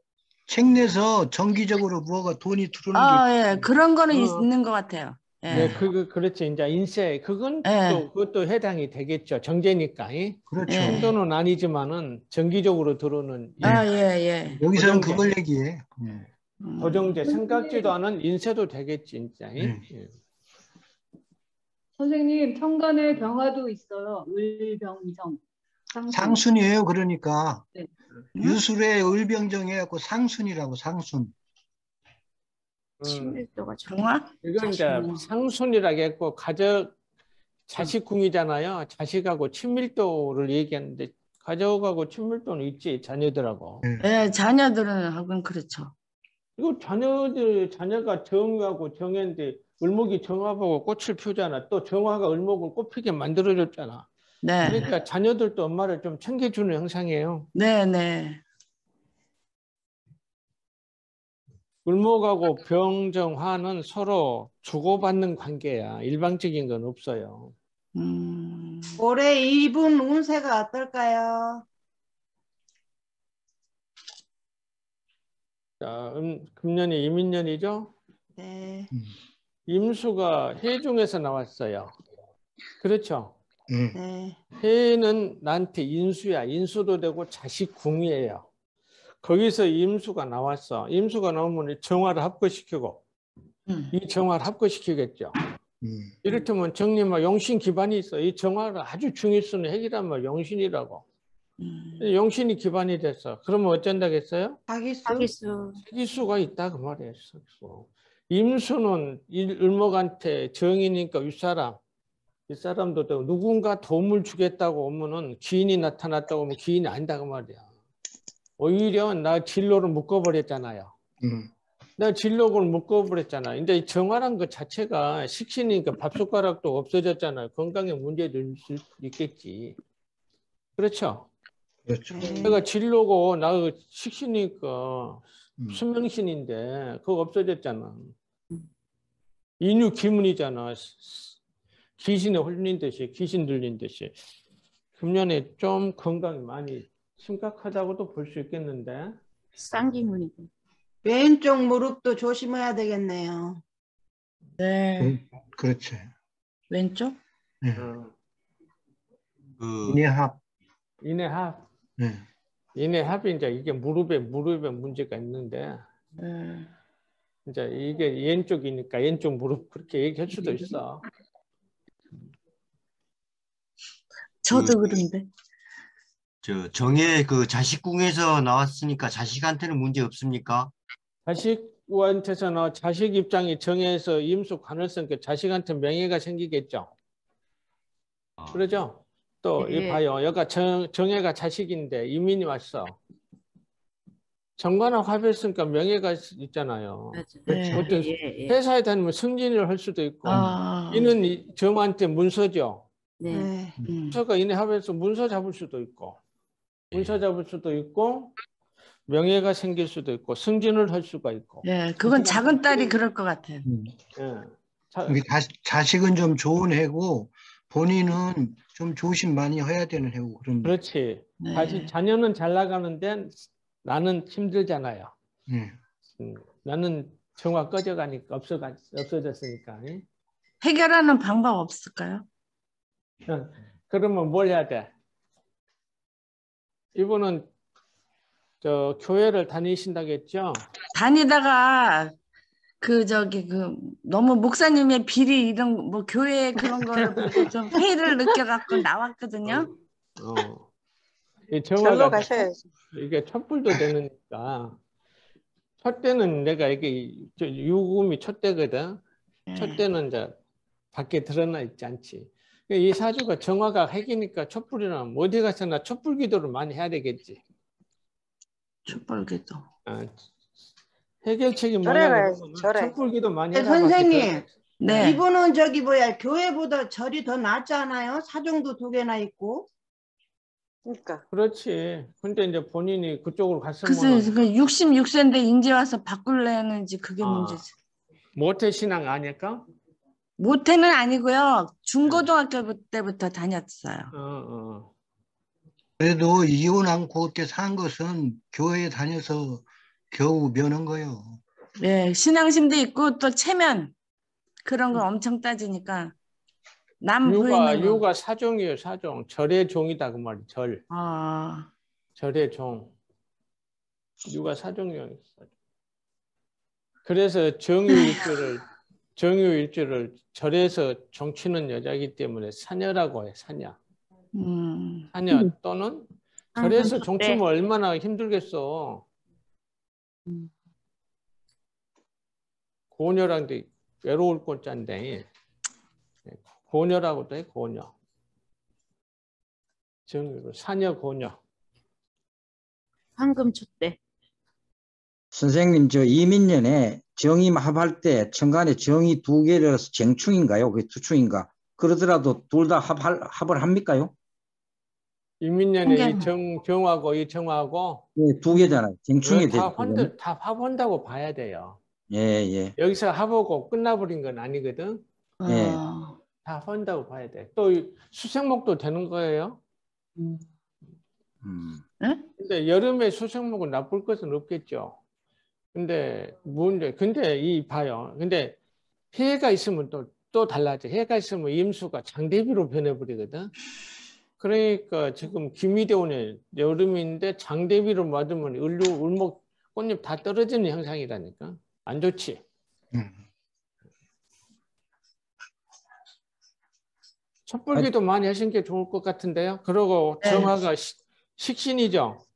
책 내서 정기적으로 뭐가 돈이 들어오는 아, 게 예, 그런 거는 어. 있는 것 같아요. 예. 네, 그, 그, 그렇죠. 이제 인세, 그건 예. 또, 그것도 해당이 되겠죠. 정제니까. 이. 그렇죠. 예. 정도는 아니지만은 정기적으로 들어오는 이 아, 예, 예. 여기서는. 그걸 얘기해. 예. 음. 고정제, 생각지도 않은 인세도 되겠지, 진짜. 이. 네. 예. 선생님, 현관에 경화도 있어요. 을병정. 상수. 상순 이에요. 그러니까 네. 유술의 을병정 해갖고 상순이라고 상순. 음, 친밀도가 좀 정화? 이건 이제. 상순이라고 가족, 자식궁이잖아요. 자식하고 친밀도를 얘기하는데, 가족하고 친밀도는 있지, 자녀들하고. 예, 자녀들은 하긴 그렇죠. 이거 자녀들, 자녀가 정유하고 정인데, 을목이 정화보고 꽃을 피우잖아. 또 정화가 을목을 꽃 피게 만들어줬잖아. 네, 그러니까 자녀들도 엄마를 좀 챙겨주는 형상이에요. 네, 네. 을목하고 병정화는 서로 주고받는 관계야. 일방적인 건 없어요. 음, 올해 이분 운세가 어떨까요? 자, 음, 금년이 이민년이죠. 네. 임수가 해중에서 나왔어요. 그렇죠. 예. 네. 해는 나한테 인수야. 인수도 되고 자식 궁이에요. 거기서 임수가 나왔어. 임수가 나오면 정화를 합거시키고 음. 이 정화를 합거시키겠죠. 음. 이를테면 정리막 영신 기반이 있어. 이 정화를 아주 중요수는 핵이란 말 영신이라고. 음. 영신이 기반이 됐어. 그러면 어쩐다겠어요? 자기수. 사기수 기수가 있다 그 말이에요. 기수. 임수는 일- 을목한테 정이니까 윗사람 윗사람도 누군가 도움을 주겠다고 오면은 기인이 나타났다고 하면 기인이 아니다 그 말이야. 오히려 나 진로를 묶어버렸잖아요. 음. 내가 진로를 묶어버렸잖아. 근데 이 정화란 것 자체가 식신이니까 밥 숟가락도 없어졌잖아요. 건강에 문제도 있겠지. 그렇죠? 그렇죠. 네. 내가 진로고 나 식신이니까 음. 수명신인데 그거 없어졌잖아. 인유 기문이잖아. 귀신에 홀린 듯이 귀신 들린 듯이. 금년에 좀 건강이 많이 심각하다고도 볼 수 있겠는데. 쌍기문이고 왼쪽 무릎도 조심해야 되겠네요. 네. 음. 그렇죠. 왼쪽? 예. 어, 그 인해합. 인해합. 예. 인해합이 이제 이게 무릎에 무릎에 문제가 있는데 음. 이제 이게 왼쪽이니까 왼쪽 무릎 그렇게 얘기할 수도 있어. 저도 그- 그런데. 저 정예 그 자식궁에서 나왔으니까 자식한테는 문제 없습니까? 자식한테서는 자식 입장이 정해서 임수 관할성께 자식한테 명예가 생기겠죠. 아, 그러죠? 또이 네. 봐요. 여기가 정, 정해가 자식인데 이민이 왔어. 정관하고 합했으니까 명예가 있- 있잖아요. 네. 어떤 예, 예. 회사에 다니면 승진을 할 수도 있고 아, 이는 이 정한테 문서죠. 네. 네. 음. 문서가 이네 합해서 문서 잡을 수도 있고 문서 잡을 수도 있고 명예가 생길 수도 있고 승진을 할 수가 있고 예, 그건 작은 딸이 그럴 것 같아요. 예. 자, 우리 자, 자식은 좀 좋은 해고 본인은 좀 조심 많이 해야 되는 해고 그런. 그렇지. 네. 다시 자녀는 잘 나가는데 나는 힘들잖아요. 예. 음, 나는 정화 꺼져가니까 없어가 없어졌으니까. 예? 해결하는 방법 없을까요? 어, 그러면 뭘 해야 돼? 이분은 저 교회를 다니신다겠죠? 다니다가 그 저기 그 너무 목사님의 비리 이런 뭐 교회 그런 거를 보고 좀 회의를 느껴갖고 나왔거든요. 어. 이 절로 가셔야지. 이게 촛불도 되니까 첫 때는 내가 이게 저 유금이 첫 때거든. 예. 첫 때는 이제 밖에 드러나 있지 않지. 이 사주가 정화가 핵이니까 촛불이나 어디 가서나 촛불 기도를 많이 해야 되겠지. 촛불 기도. 아, 해결책이 절에 뭐냐 가야지, 그러면 절에. 촛불 기도 많이 네, 선생님. 네. 이분은 저기 뭐야 교회보다 절이 더 낫지 않아요? 사정도 두 개나 있고. 그러니까 그렇지. 근데 이제 본인이 그쪽으로 글쎄, 갔으면 그 66세인데 이제 와서 바꿀래는지 그게 아. 문제지. 모태 신앙 아닐까? 모태는 아니고요. 중고등학교 때부터 다녔어요. 어, 어. 그래도 이혼 않고 그렇게 산 것은 교회에 다녀서 겨우 면한 거예요. 예, 신앙심도 있고 또 체면 그런 거 엄청 따지니까 남 유가. 유가 사종이에요 사종 절의 종이다 그 말이 절 아, 절의 종 유가 사종이에요 사종. 그래서 정유일주를 정유일주를 절에서 종치는 여자이기 때문에 사녀라고 해 사녀 음, 사녀 또는 절에서 네. 종치면 얼마나 힘들겠어 음. 고녀랑도 외로울 꼴짠데 고녀라고도 해 고녀 정유로 사녀 고녀 황금 촛대. 선생님, 저 이민년에 정임 합할 때 천간에 정이 두 개라서 정충인가요? 그게 두충인가? 그러더라도 둘 다 합할, 합을 합니까요? 이민년에 이 한계는. 정, 정하고 이 정하고 예, 두 개잖아요. 정충이 다 되죠. 혼들 다 합한다고 봐야 돼요. 예, 예. 여기서 합하고 끝나버린 건 아니거든. 예. 어, 다 한다고 봐야 돼. 또이 수생목도 되는 거예요. 음. 음. 근데 여름에 수생목은 나쁠 것은 없겠죠. 근데 문제 근데 이 봐요. 근데 해가 있으면 또 또 달라져. 해가 있으면 임수가 장대비로 변해버리거든. 그러니까 지금 김희대원의 여름인데 장대비로 맞으면 을류 울목 꽃잎 다 떨어지는 현상이라니까. 안 좋지. 음. 촛불기도 많이 하신 게 좋을 것 같은데요. 그리고 네. 정화가 시- 식신이죠.